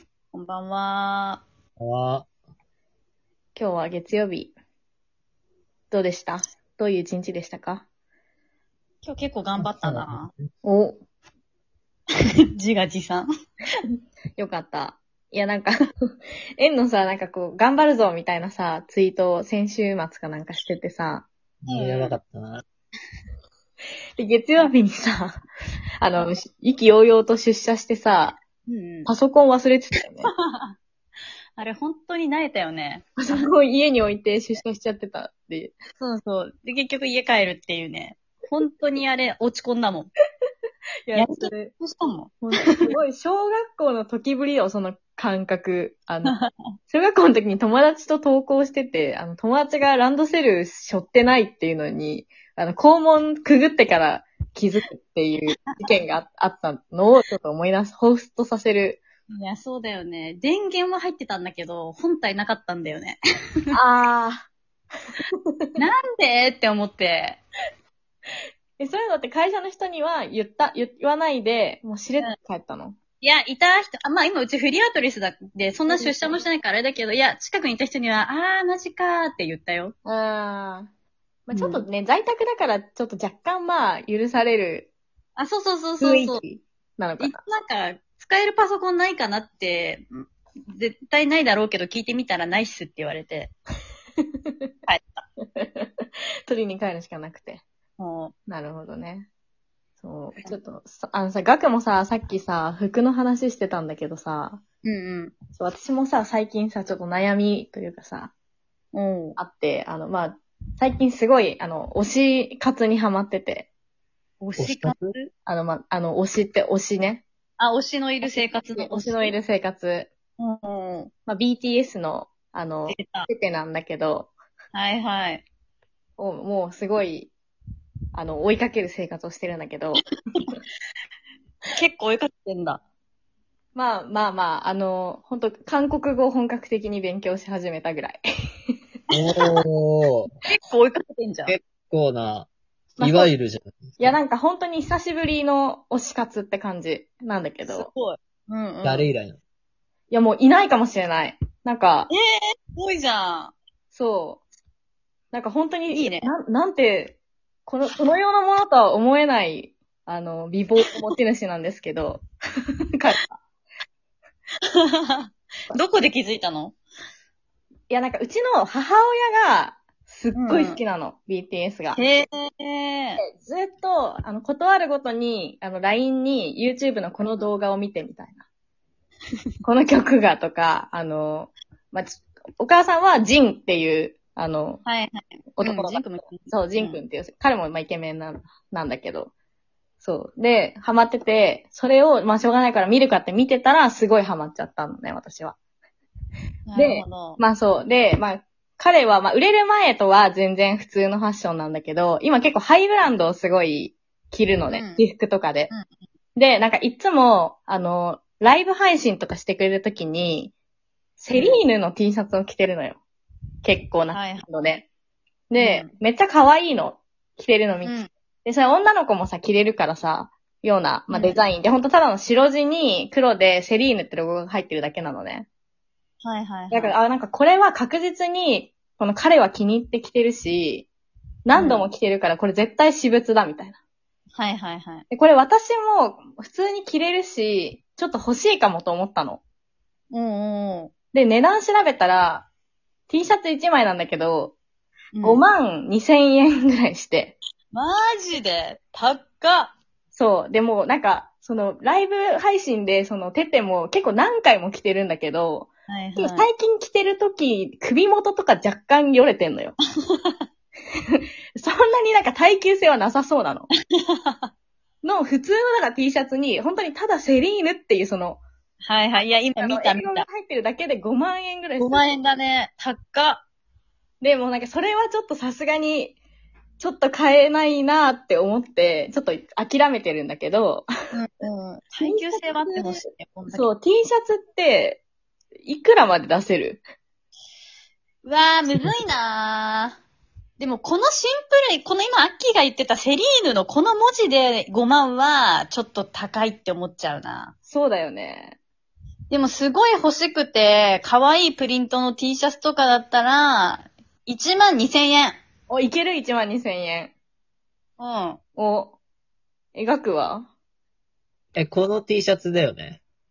こんばんは。あ今日は月曜日。どうでしたどういう一日でしたか今日結構頑張ったな。お、自画自賛。よかった。いや、なんか、 縁のさ、なんかこう、頑張るぞみたいなさ、ツイートを先週末かなんかしててさ、あ、やばかったな。で月曜日にさ、 あの、し意気揚々と出社してさ、うん。パソコン忘れてたよ ね。あれ本当に慣れたよね。パソコン家に置いて出社しちゃってたって。そうそう。で、結局家帰るっていうね。本当にあれ落ち込んだもん。いやそれどうしたもん。もうすごい、小学校の時ぶりよ、その感覚。あ の、小学校の時に友達と登校してて、あの、友達がランドセル背負ってないっていうのに、あの、校門くぐってから気づくって いう事件がああったのをちょっと思い出す、ホーストさせる。いや、そうだよね。電源は入ってたんだけど、本体なかったんだよね。ああ。なんでって思って。え、そういうのって会社の人には言った、言言わないで、もうしれっと帰ったの。いや、いた人、あまあ今うちフリーアトリスだで、そんな出社もしてないからあれだけど、いや、近くにいた人には、あー、マジかーって言ったよ。ああ。まあ、ちょっとね、在宅だから、ちょっと若干まあ、許されるあ、そうそうそうそ雰うそう囲。気なのか一な。応なんか、使えるパソコンないかなって、うん絶対ないだろうけど聞いてみたらないっすって言われて。帰った。取りに帰るしかなくて。もなるほどね。そう。ちょっと、さあのさ、ガクもさ、さっきさ、服の話してたんだけどさ、う、うんそう私もさ、最近さ、ちょっと悩みというかさ、うん。おうあって、あの、まあ、最近すごい、あの、推し活にハマってて、推し活あの、まあ、あの、推しって推しね。あ、推しのいる生活の推しのい。る生活。うんうん。まあ、BTS の、あの、出た。ペペなんだけど、はいはい。をもうすごい、あの、追いかける生活をしてるんだけど、結構追いかけてんだ。まあまあまあ、あの、本当韓国語を本格的に勉強し始めたぐらい。おー、結構追いかけてんじゃん。えこうな、まあいわゆるじゃん。いや、なんか本当に久しぶりの推し活って感じなんだけすど。ごい。うんうん。誰す以来の。いや、もういないかもしれない。なんか、ごいじゃん。 そう。なんか本当に、いいねなんなんて、この、この世のものとは思えない、あの、美貌の持ち主なんですけ ど。彼はいどこで気づいたのや、なんかうちの母親が、すっごい好きなの、BTS が。へえ。ー。ずっと、あの、断るごとに、あの、LINE に YouTube のこの動画を見てみたいな。 この曲がとか、あの、まあ、ちお母さんはジンっていう、あの、はいはい。男のうんジ子、ン君も言ってたそう、ジン君っていう、彼もまあイケメンなんなんだけど、そう。で、ハマってて、それを、まあ、しょうがないから見るかって見てたら、すごいハマっちゃったのね、私は。なるほど。まあそう。で、まあ、彼は、まあ、売れる前とは全然普通のファッションなんだけど、今結構ハイブランドをすごい着るのね、うん私服とかで。で、なんかいつも、あの、ライブ配信とかしてくれるときに、セリーヌの T シャツを着てるのよ。結構なはいはい。ので。で、うんめっちゃ可愛いの着てるの見てうんで、それ女の子もさ、着れるからさ、ような、まあ、うんデザインで、ほんとただの白地に黒でセリーヌってロゴが入ってるだけなのね。はいはいはい。だから、あ、なんかこれは確実に、この彼は気に入ってきてるし、何度も着てるから、これ絶対私物だ、みたいな。はいはいはい。で、これ私も普通に着れるし、ちょっと欲しいかもと思ったの。うんうんで、値段調べたら、T シャツ1枚なんだけど、うん。 5万2千円ぐらいして。マジで高っそう。でも、なんか、その、ライブ配信で、その、テテも結構何回も着てるんだけど、はいでも最近着てるとき、首元とか若干よれてんの よ。そんなになんか耐久性はなさそうなの。の、普通のだから T シャツに、本当にただセリーヌっていうその、はいはい。いや、今見たあの見エプロンたが。入ってるだけで5万円ぐらいする5万円だね。高っでもなんかそれはちょっとさすがに、ちょっと買えないなって思って、ちょっと諦めてるんだけど、うん。耐久性はあってほしいね、こんだけそう、T シャツって、いくらまで出せるうわー、むずいなー。でもこのシンプルに、この今アッキーが言ってたセリーヌのこの文字で5万はちょっと高いって思っちゃうな。そうだよね。でもすごい欲しくて、可愛いプリントの T シャツとかだったら、1万2千円。お、いける ?1 万2000円。うん。お、描くわ。え、この T シャツだよね。